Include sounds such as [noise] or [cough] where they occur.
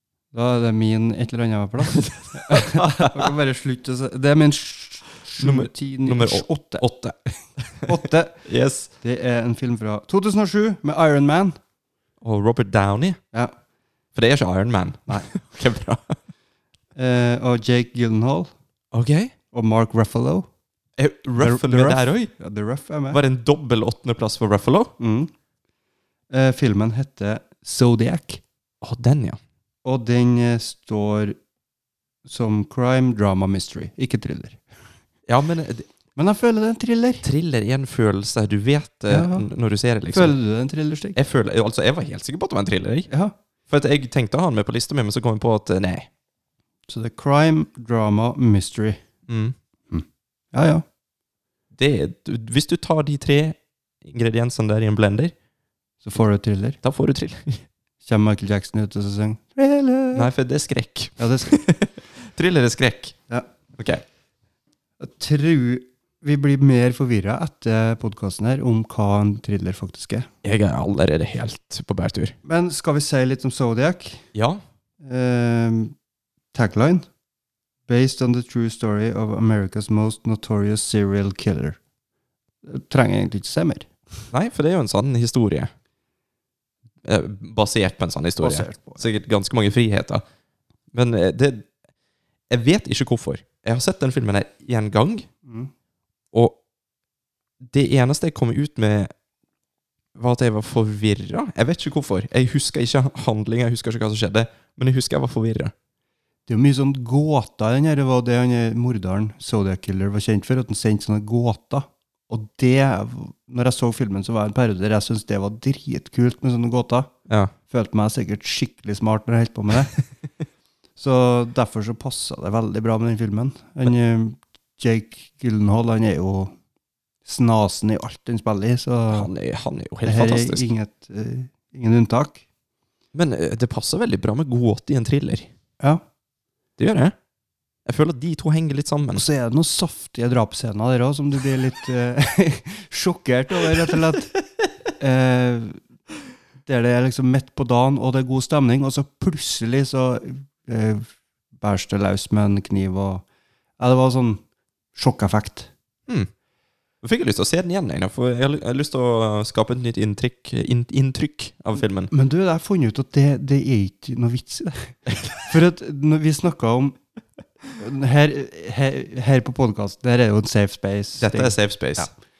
da er det min et eller annet plass. Jeg kan bare slutte å si Det er min sj- sju, Nummer- ti, ni- Nummer sj- åtte. åtte. åtte. Yes. Det er en film fra 2007 med Iron Man. Og Robert Downey. Ja. For det er ikke Iron Man. Nei. [laughs] Ok, bra. Eh, og Jake Gyllenhaal Ok. og Mark Ruffalo. Er Ruffalo Ruff? der òg? Ja, The Ruff er med. Var det en dobbel åttendeplass for Ruffalo? Mm. Eh, filmen heter Zodiac, Å, den, ja. og den eh, står som crime, drama, mystery. Ikke thriller. Ja, men eh, Men jeg føler det er en thriller. thriller er en følelse. Du vet det Ja. n- når du ser det, liksom. Føler du det er en thriller, Stig? Jeg, føler, altså, jeg var helt sikker på at det var en thriller. Jeg. Ja. For at jeg tenkte å ha den med på lista mi, men så kom jeg på at eh, nei. Så det er crime, drama, mystery. Mm. Ja, ja. Det, er- du- hvis du tar de tre ingrediensene der i en blender, Så får du thriller. da får du thriller. [laughs] Kommer Michael Jackson ut og så synger Thriller. Nei, for det er skrekk. Ja, det skal. Thriller er skrekk. Ja. Ok. Jeg tror vi blir mer forvirra etter podkasten her om hva en thriller faktisk er. Jeg er allerede helt på bærtur. Men skal vi si litt om Zodiac? Ja. Um, tagline Based on the true story of America's most notorious serial killer. Trenger egentlig ikke se mer. Nei, for det er jo en sann historie. Eh, Basert på en sann historie. Basert på. sikkert ganske mange friheter. Men eh, det Jeg vet ikke hvorfor. Jeg har sett den filmen her én gang, Mm. og det eneste jeg kom ut med, var at jeg var forvirra. Jeg vet ikke hvorfor. Jeg husker ikke handlinga, jeg husker ikke hva som skjedde, men jeg husker jeg var forvirra. Det er jo mye sånn gåter. Den her det var det han er- morderen, Zodiac Killer, var kjent for. At han sendte sånne gåter. Og det Når jeg så filmen, så var det en periode der jeg syntes det var dritkult med sånne gåter. Ja. Følte meg sikkert skikkelig smart når jeg holdt på med det. [laughs] så derfor så passa det veldig bra med den filmen. Han, eh, Jake Gyllenhaal han er jo snasen i alt han spiller i, så Han, er, han er jo det helt her er fantastisk. inget, eh, ingen unntak. Men eh, det passer veldig bra med gåte i en thriller. Ja. Det gjør det. Jeg føler at de to henger litt sammen. Og så er det noen saftige drapsscener der òg, som du blir litt eh, [laughs] sjokkert over, rett og slett. [laughs] Eh, der det er liksom midt på dagen, og det er god stemning, og så plutselig så eh, bæres det løs med en kniv og Ja, det var sånn sjokkeffekt. Mm. Da fikk jeg lyst til å se den igjen, jeg, da, for jeg har ly- jeg har lyst til å skape et nytt inntrykk, inn, inntrykk av filmen. Men du, jeg har funnet ut at det, det er ikke noe vits i det. [laughs] For at når vi snakka om her, her, her på podkast, der er jo en safe space. Eh, Dette er Safe Space.